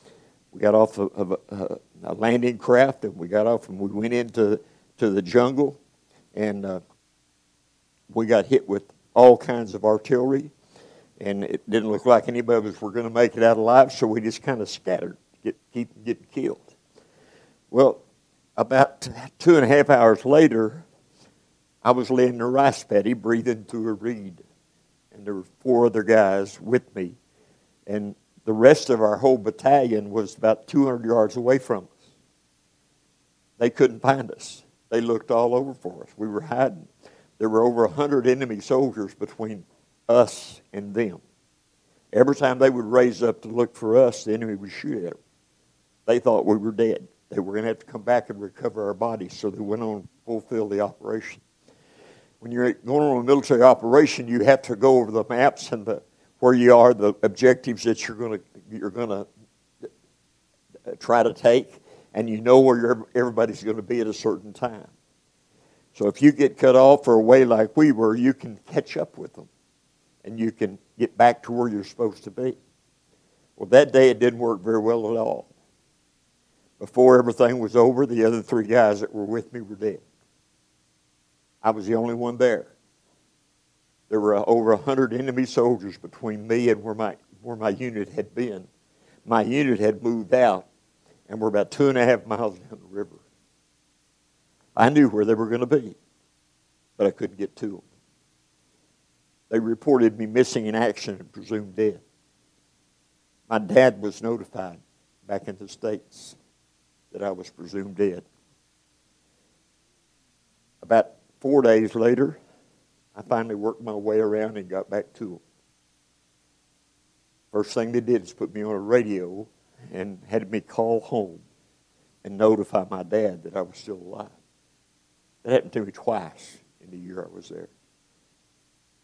We got off of, of a, a, landing craft and we got off and we went into to the jungle and uh, we got hit with all kinds of artillery and it didn't look like anybody of us were going to make it out alive, so we just kind of scattered, get, keep getting killed. Well, about two and a half hours later, I was laying in a rice paddy breathing through a reed. And there were four other guys with me. And the rest of our whole battalion was about 200 yards away from us. They couldn't find us. They looked all over for us. We were hiding. There were over 100 enemy soldiers between us and them. Every time they would raise up to look for us, the enemy would shoot at them. They thought we were dead. They were going to have to come back and recover our bodies, so they went on to fulfill the operation. When you're going on a military operation, you have to go over the maps and the, where you are, the objectives that you're going to you're going to uh, try to take, and you know where everybody's going to be at a certain time. So if you get cut off or away like we were, you can catch up with them, and you can get back to where you're supposed to be. Well, that day it didn't work very well at all. Before everything was over, the other three guys that were with me were dead. I was the only one there. There were uh, over 100 enemy soldiers between me and where my, where my unit had been. My unit had moved out, and we're about two and a half miles down the river. I knew where they were going to be. but I couldn't get to them. They reported me missing in action and presumed dead. My dad was notified back in the States that I was presumed dead. About four days later, I finally worked my way around and got back to them. First thing they did is put me on a radio and had me call home and notify my dad that I was still alive. That happened to me twice in the year I was there.